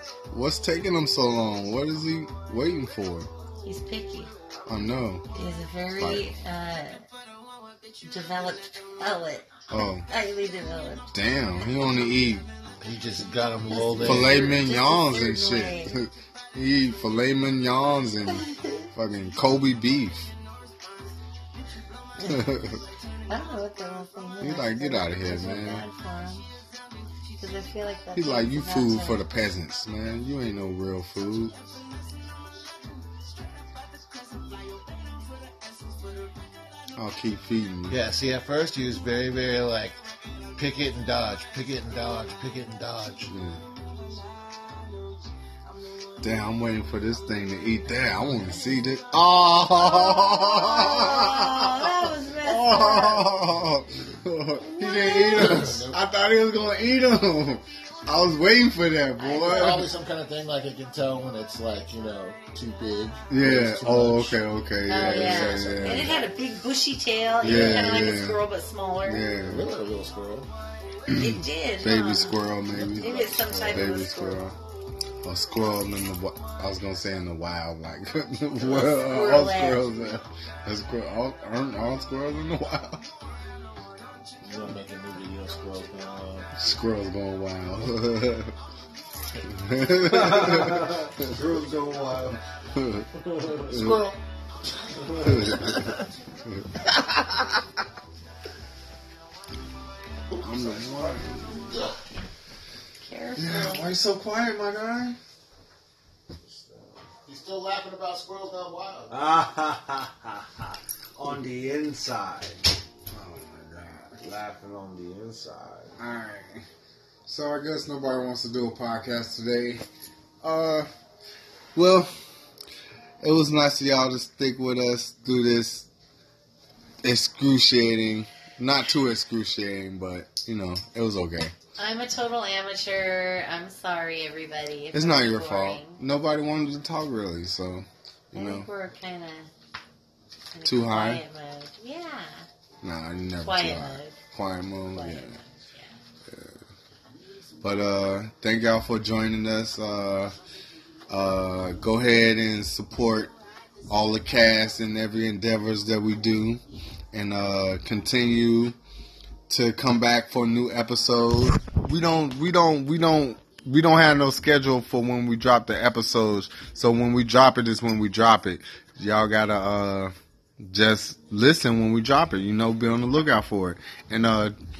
What's taking him so long? What is he waiting for? He's picky. I know. He has a very uh, developed palate. Oh, Highly developed. damn. He only eat He just got him rolled in. filet Just a mignons and certain shit. he eat filet mignons and fucking Kobe beef. I don't know what the whole thing is. He's like, "Get outta here, I feel man." bad for him. 'Cause I feel like that's He's like, you that's food him. for the peasants, man. You ain't no real food. I'll keep feeding you. Yeah, see, at first he was very, very like, pick it and dodge, pick it and dodge, pick it and dodge. Yeah. Damn, I'm waiting for this thing to eat that. I want to see this. Oh, Oh! that was messed up. Oh! he didn't eat him. I thought he was going to eat him. I was waiting for that, Probably boy. some kind of thing like it can tell when it's like, you know, too big. Yeah. It's too Oh, much. okay, okay. Oh, Yeah, yeah, And yeah. it had a big bushy tail. It Yeah, was kind of like yeah. a squirrel, but smaller. Yeah. Really, a little squirrel. It did. huh? Baby squirrel, maybe. Maybe it's some type of Baby a squirrel. squirrel. A squirrel in the wi- I was gonna say in the wild, like the world, all squirrelette. squirrels. Are, a squirrel, all, aren't all squirrels in the wild? You want to make a new video, squirrel. Uh, Squirrels going wild. Girls go wild. squirrel. I'm the one. Careful. Yeah, why you so quiet, my guy? He's still laughing about squirrels gone wild. Ah, ha, ha, ha, ha. On the inside. Oh my god. Laughing on the inside. All right. So I guess nobody wants to do a podcast today. Uh, well, it was nice of y'all to stick with us through this excruciating, not too excruciating, but you know, it was okay. I'm a total amateur. I'm sorry, everybody. if It's it not was your fault. boring. Nobody wanted to talk really, so you I know, think we're kind of Too high? Mode. Yeah, nah, you never quiet too high. mode. Quiet mode, Quiet yeah. mode. But uh, thank y'all for joining us. Uh, uh, go ahead and support all the cast and every endeavors that we do, and uh, continue to come back for new episodes. We don't, we don't, we don't. We don't have no schedule for when we drop the episodes, so when we drop it is when we drop it. Y'all gotta uh, just listen when we drop it. You know, be on the lookout for it. And uh,